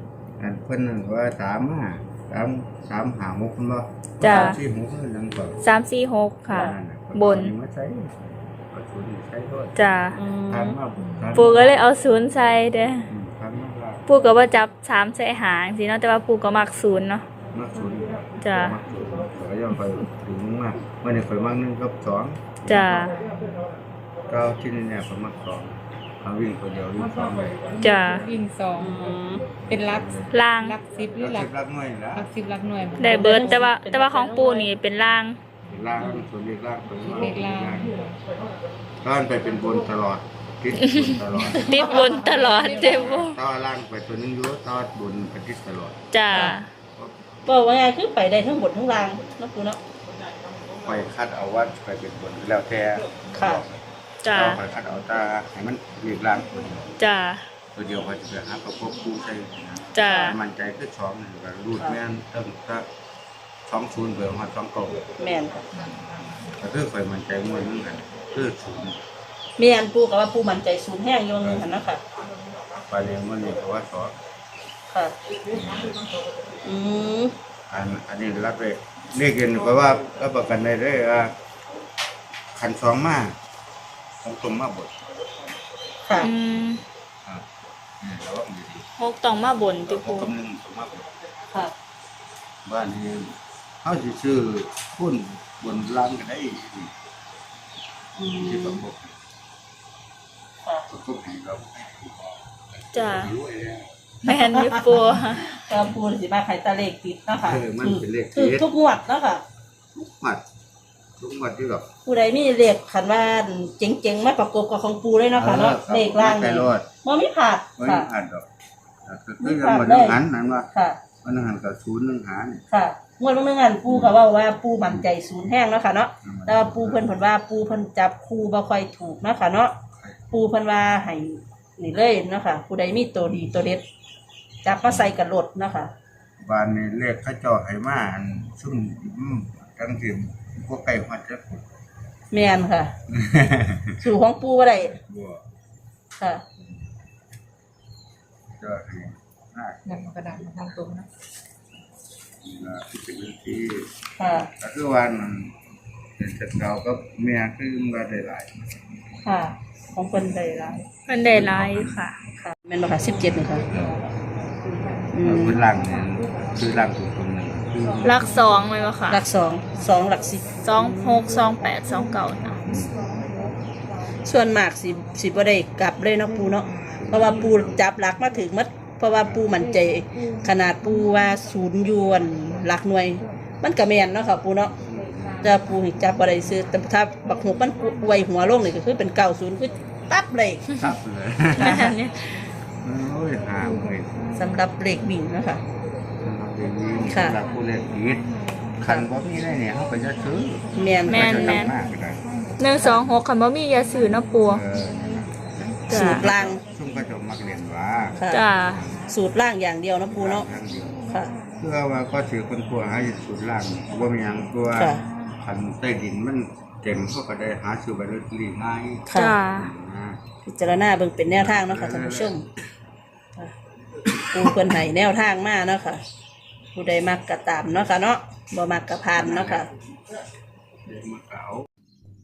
อันเพิ่นนั่นก็ว่าสามห้าสามสามหาหกคนบ่จ้ะ สามสี่หกเพิ่นนั่นก็สามสี่หกค่ะนั่นน่ะบนมาใช้ก็ศูนย์ใช้โทษจ้าอืมทานมาทานปูก็เลยเอาศูนย์ใส่เด้ออืมทานมาว่าปูก็ว่าจับสามใส่หางสิเนาะแต่ว่าปูก็มักศูนย์เนาะ มาศูนย์จ้ะ มาศูนย์ก็ย่อมไปถึงมากวันนี้ข่อยมักหนึ่งกับสองจ้าก็ที่นี่เนี่ยข่อยมักสอง เอาวิ่งคนเดียววิ่งสองเลยจ้าวิ่งสองอืมเป็นลักล่างลักสิบหรือแล้วลัสิกบรักน้อยนะลักสิบลักหน่วยได้เบิร์ดแต่ว่าแต่ว่าของปูนี่เป็นล่าง ล่างส่วนเล็กล่างส่วนเด็กลางก้อนไปเป็นบนตลอดทิศบนตลอดติดบนตลอดเจ้าปูต้อล่างไปตัวหนึงอยู่ต้อบนไปทิศตลอดจ้าบอกว่าไงคือไปได้ทั้งบนทั้งล่างเนาะปูเนาะไปคัดเอาว่าไปเป็นบนแล้วแต่ค่ะ จ้าเราไปคัดเอาตาให้มันเรียกล่างจ้าตัวเดียวไปจะหาประกบคู่ใช่นะจ้ามันใจคือสองนี่ก็รูดแม่นตั้งแต่สองศูนย์เบอร์มาสองเก้าแม่นค่ะก็คือข่อยมันใจมวยเหมือนกันคือศูนย์แม่นปูกับว่าปูมันใจสูงแห้งอยู่นึงหั่นนะค่ะไปเรียนมันนี่เพราะว่าสอนค่ะอืมอันอันนี้รับเลยเรียกเงินเพราะว่ารับประกันได้เลยว่าขันสองมาต้ องตรงมาบทค่ะ อืมอ่านี่แล้วก็อยู่ดีหกต้องมาบนติหปูกกำลังตรงมาบทค่ะ บ้านนี้เขาสิซื้อหุ้นบนล่างก็ได้อืที่ประมกบค่ะประกบให้เราจ้ะรวยแล้ว แม่นอยู่ปูก็ปูสิมาไข่ตะเลขติดเนาะค่ะเออมันเป็นเลขคือเจ็ดทุกงวดเนาะค่ะทุกหมัด ทุกหมัดที่แบบผู้ใดมีเลขขันว่าเจ๋งๆมาประกบกับของปูเลยเนาะค่ะเนาะเลขล่างแต่นี่รอดบ่มีขาดไม่ค่ะ ผ่านดอกแต่ไม่คือผ่านมันเลยหันนั่นว่าค่ะ มันหันกับศูนย์หนึ่งหารค่ะงวดลงนึงอันปูก็เว้าว่าปูมั่นใจศูนย์แห้งเนาะค่ะเนาะ แต่ว่าปูเพิ่นเพิ่นว่าปูเพิ่นจับคูบ่ค่อยถูกเนาะค่ะเนาะปูเพิ่นว่าให้นี่เลยเนาะค่ะผู้ใดมีตัวดีตัวเด็ดจับมาใส่กับรถเนาะค่ะ บ้านนี้เลขเข้าเจ้าให้มาอันซุ่มอืม กลางคืนพวกไก่หัดจะขุดแม่นค่ะ สู่ของปูบ่ได้บัวค่ะเจะให้หน้านำกระดาษมาทำตรงนะละที่เป็นเรื่องที่ค่ะก็คือวันเป็นจัดเก่าก็เมียคือมาได้หลายค่ะ ของเพิ่นได้หลายมันได้หลายอยู่ค่ะค่ะแม่นบ่ค่ะ17นี่ค่ะอืมเป็นหลังเนี่ยคือหลังถูกคน หนึ่งคือลักสองไหมวะค่ะหลักสองสองหลักสิบสองหกสองแปดสองเก่านะส่วนมากสิสิบ่ได้กลับเลยเนาะปูเนาะเพราะว่าปูจับหลักมาถึงมัดเพราะว่าปูมั่นใจ ขนาดปูว่าศูนย์อยวนหลักหน่วย มันก็แม่นเนาะค่ะปูเนาะจะปูให้จับบ่ได้ซื้อแต่ถ้าบักหกมันไวหัวลงนี่ก็คือเป็น90คือตับเลยทับเลยแม่นเนี่ยโอ้ยห่างเลยสำหรับเลขวิ่งเนาะค่ะ อย่างนี้ค่ะ สำหรับผู้เล่นผิดคันว่ามีได้เนี่ยเขาก็จะซื้อแม่นแม่นก็จะแม่นทำมากก็ได้หนึ่งสองหกคันบ่มียาสื่อเนาะปู เออสูตรล่างซุ่มก็จะมักเรียนว่าค่ะจ้า สูตรล่างอย่างเดียวเนาะปูเนาะทางเดียวค่ะ เพื่อว่าก็ถือคนกลัวให้สุดล่างว่ามีหยังกลัวค่ะ คันใต้ดินมันเต็มเขาก็ได้หาซื้อใบลอตเตอรี่ง่ายค่ะ จ้า นะพิจารณาเบิ่งเป็นแนวทางเนาะค่ะท่านผู้ชมค่ะปูเพิ่นให้แนวทางมาเนาะค่ะ ผู้ใดมักกะตามเนาะค่ะเนาะบ่มักกะผ่านเนาะค่ะ เดี๋ยวมาเก่า